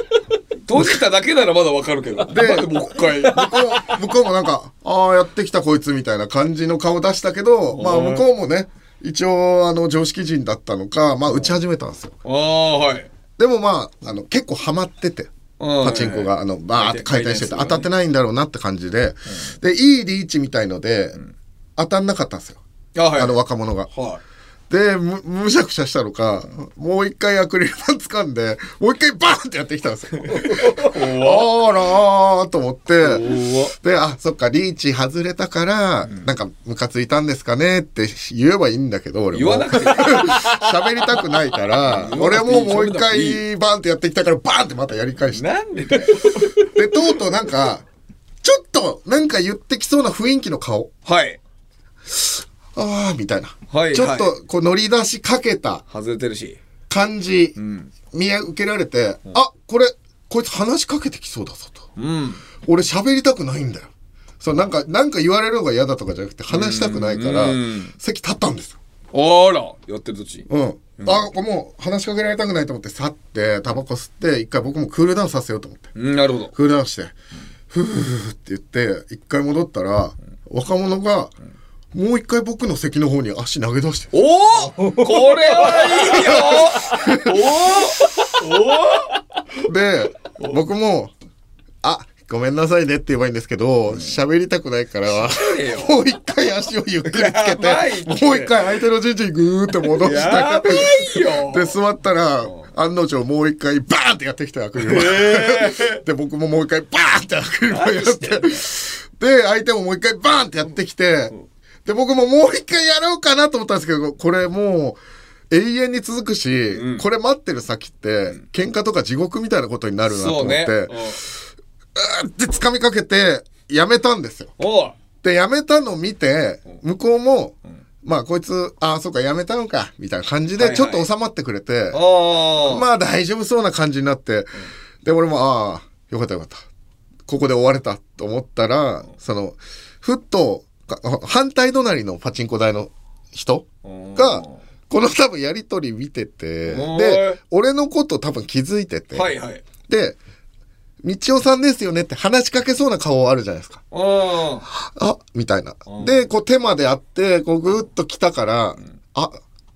閉じただけならまだわかるけど。 で、もう一回。向こう向こうもなんか、ああ、やってきたこいつみたいな感じの顔出したけど、まあ向こうもね、一応、あの、常識人だったのか、まあ打ち始めたんですよ。ああ、はい。でもまあ、あの、結構ハマってて。うんパチンコが、あの、バーって回転してて、回当転たってないんだろうなって感じで、で、いいリーチみたいので、当たんなかったんですよ。あはい。あの若者が。はでむむしゃくしゃしたのか、もう一回アクリル板掴んでもう一回バーンってやってきたんですよ。あらーと思ってであそっかリーチ外れたから、なんかムカついたんですかねって言えばいいんだけど俺い。も言わなくていい。 喋りたくないから言わ俺なくていいももう一喋りたく回バーンってやってきたからバーンってまたやり返してなんでだよ。でとうとうなんかちょっとなんか言ってきそうな雰囲気の顔はい。ああみたいな、はいちょっとこう乗り出しかけた外れてるし。感じ、見受けられて、あ、これ、こいつ話しかけてきそうだぞと。俺喋りたくないんだよ。そう、なんか、なんか言われるのが嫌だとかじゃなくて、話したくないから、席立ったんですよ。あら、やってる途中。うん。あ、もう話しかけられたくないと思って、去って、タバコ吸って、一回僕もクールダウンさせようと思って。うん、なるほど。クールダウンして、ふーって言って、一回戻ったら、若者が、もう一回僕の席の方に足投げ出しておおこれはいいよで僕も「あごめんなさいね」って言えばいいんですけど喋りたくないからもう一回足をゆっくりつけやばいっててもう一回相手の陣地にぐーって戻してやばいよで座ったら案の定もう一回バーンってやってきたアクリル板、 で僕ももう一回バーンってアクリル板やってで相手ももう一回バーンってやってきて、で僕ももう一回やろうかなと思ったんですけどこれもう永遠に続くし、これ待ってる先って喧嘩とか地獄みたいなことになるなとそ思うっねて、うーって掴みかけてやめたんですよ。うんおうでやめたの見て向こうも、まあこいつああそうかやめたのかみたいな感じはいではいちょっと収まってくれて、ああまあ大丈夫そうな感じになって、で俺もああよかったよかったここで終われたと思ったら、そのふっとか反対隣のパチンコ台の人が、この多分やりとり見てて、うんで、俺のこと多分気づいてて、はいはいで、道夫さんですよねって話しかけそうな顔あるじゃないですか。うんあみたいな。で、こう手まであって、こうぐーっと来たから、あ